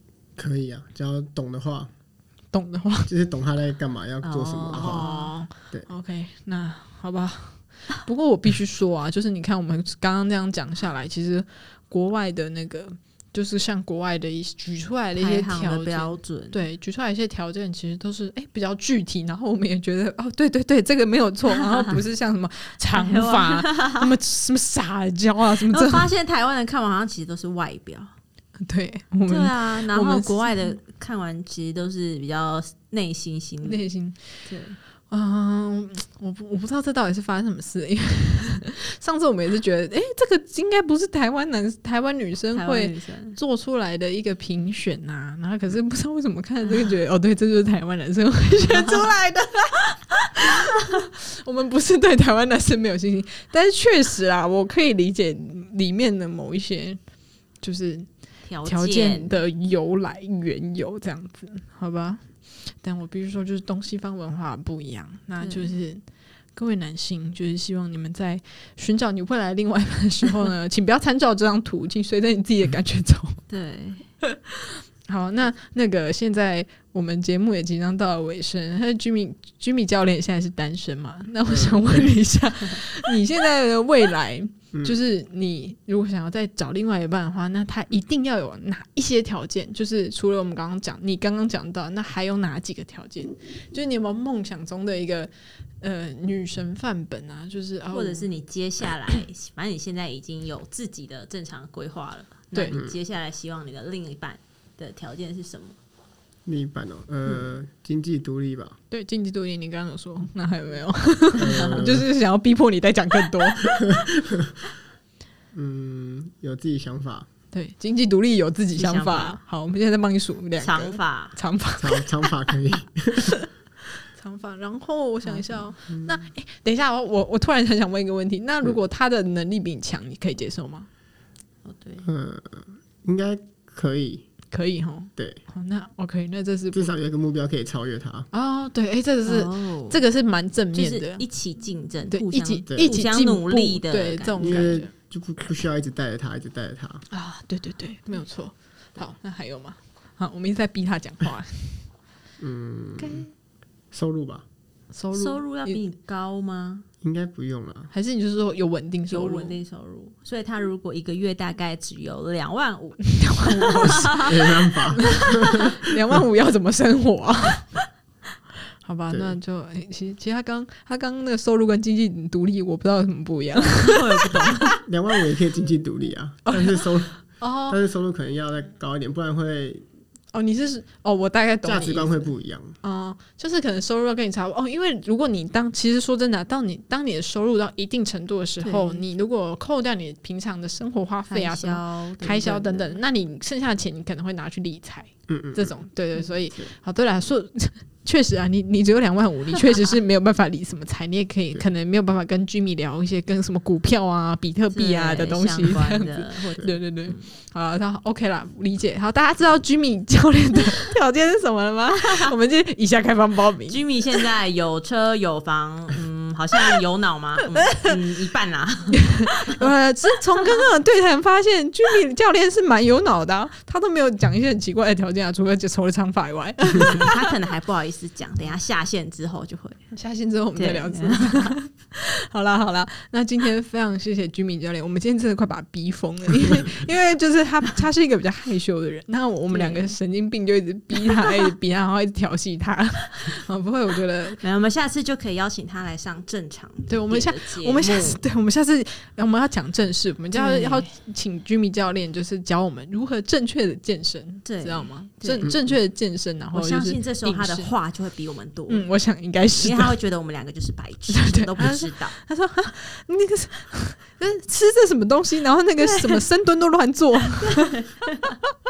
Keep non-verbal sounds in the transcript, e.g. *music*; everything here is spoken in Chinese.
可以啊，只要懂的话，懂的话，就是懂他在干嘛，要做什嗯么的话，哦，对，OK，那好吧。 *laughs* 不过我必须说啊，就是你看我们刚刚这样讲下来，其实国外的那个，就是像国外的一些举出来的一些排行条的件，标准，对，举出来一些条件，其实都是哎、比较具体，然后我们也觉得哦，对对对，这个没有错，然后不是像什么长没有发 *laughs* 啊、什么什么撒娇啊，什么我这 *laughs* 发现台湾人看完好像其实都是外表，对我们对啊，然我们后是国外的看完其实都是比较内心型的，内心对，嗯，我不我不知道这到底是发生什么事，因为 *laughs* 上次我们也是觉得，哎、这个应该不是台湾男台湾女生台湾会 *laughs* 女生嗯做出来的一个评选呐、然后可是不知道为什么看了啊这个觉得，哦，对，这就是台湾男生会选出来的。我们不是对台湾男生没有信心，但是确实啊，我可以理解里面的某一些就是 *laughs* 条条件的由来缘由这样子，好吧？但我必须说，就是东西方文化不一样，那就是。各位男性，就是希望你们在寻找你未来另外一半的时候呢，请不要参照这张图，请随着你自己的感觉走。对，好，那那个现在我们节目也即将到了尾声，那 Jimmy Jimmy 教练现在是单身嘛？嗯那我想问你一 *laughs* 下，你现在的未来，嗯就是你如果想要再找另外一半的话，那他一定要有哪一些条件？就是除了我们刚刚讲，你刚刚讲到，那还有哪几个条件？就是你有没有梦想中的一个呃女神范本啊？就是啊，或者是你接下来，反正你现在已经有自己的正常规划了，那对嗯你接下来希望你的另一半的条件是什么？另一半哦，嗯呃，经济独立 *laughs* 吧，对经济独立，你刚刚有说，那还有没有？嗯呃 *laughs* 就是想要逼迫你再讲更多。嗯，有自己想法，对，经济独立有自己想法。想法好，我们现在帮你数两个长发，长发，长长发可以，长发。然后我想一下哦，那哎、诶等一下哦，我我突然很想问一个问题，那如果他的能力比你强，你可以接受吗？哦对，嗯，应该可以，可以哈。对，好，那 OK，那这是至少有一个目标可以超越他。哦，对，哎、这个是、哦这个是蛮正就面是的，一起竞争，对，互一相起对一起互相进步努力的对这感种因感为觉嗯就不不需要一直带着他，一直带着他。啊，对对对，没有错。好，那还有吗？好，我们一直在逼他讲 *laughs* 话。嗯，收入吧，收入收入要比你高吗？应该不 *laughs* 用了。还是你就是说有稳定有收入？稳定收入，所以他如果一个月大概只有两万五，没办法， *laughs* 两万五要怎么生活啊？ *laughs* 好吧，对那就、诶其实其实他刚他刚那个收入跟经济独立，我不知道有什么不一样我也不懂。 *laughs* 两万五也可以经济独立啊，但是收入但哦是收入可能要再高一点，不然会 *laughs* 哦，你是哦，我大概懂价你值意观思会不一样。哦、就是可能收入要跟你差不多哦，因为如果你当其实说真的啊、当你当你的收入到一定程度的时候，对你如果扣掉你平常的生活花费啊什么。销、开销等等，那你剩下的钱你可能会拿去理财，嗯嗯，这种对对，所以对好对啦，说 *laughs* 确实啊，你你只有两万五， *laughs* 你确实是没有办法理什么财，你也可以对可能没有办法跟居民聊一些跟什么股票啊、比特币啊的对东西相这样关子。 *laughs* 的，或者对对嗯对，好啦，那 OK 啦，理解。好，大家知道居民教练的条 *laughs* 件是什么了吗？我们就以下开放报名。 Jimmy 现在有车有房，嗯，嗯，好像有脑吗？ *laughs* 嗯，嗯一半啦。呃，是从跟那种对谈发现，居民教练是蛮有脑的啊、他都没有讲一些很奇怪的条件啊，除了就除了长发以外。 *laughs* 他可能还不好意思讲，等一下下线之后就会。下线之后我们再聊这个。 *laughs* 好啦好啦，那今天非常谢谢居民教练，我们今天真的快把他逼疯了，因 *laughs* 为因为就是他他是一个比较害羞的人，那我们两个神经病就一直逼他，一直逼他，然后一直调戏 *laughs* 他。啊，不会，我觉得没有，我们下次就可以邀请他来上正常一点的节目。对我们下我们下次，对我们下次我们要讲正事，我们就要对要请居民教练，就是教我们如何正确的健身，对知道吗？对正正确的健身，然后我就是相信这时候他的饮食，话就会比我们多，嗯，我想应该是因为吧。他会觉得我们两个就是白痴， *laughs* 对什么都不他知道。他说哈：“那个是那吃这什么东西，然后那个什么深蹲都乱 *laughs* 做。”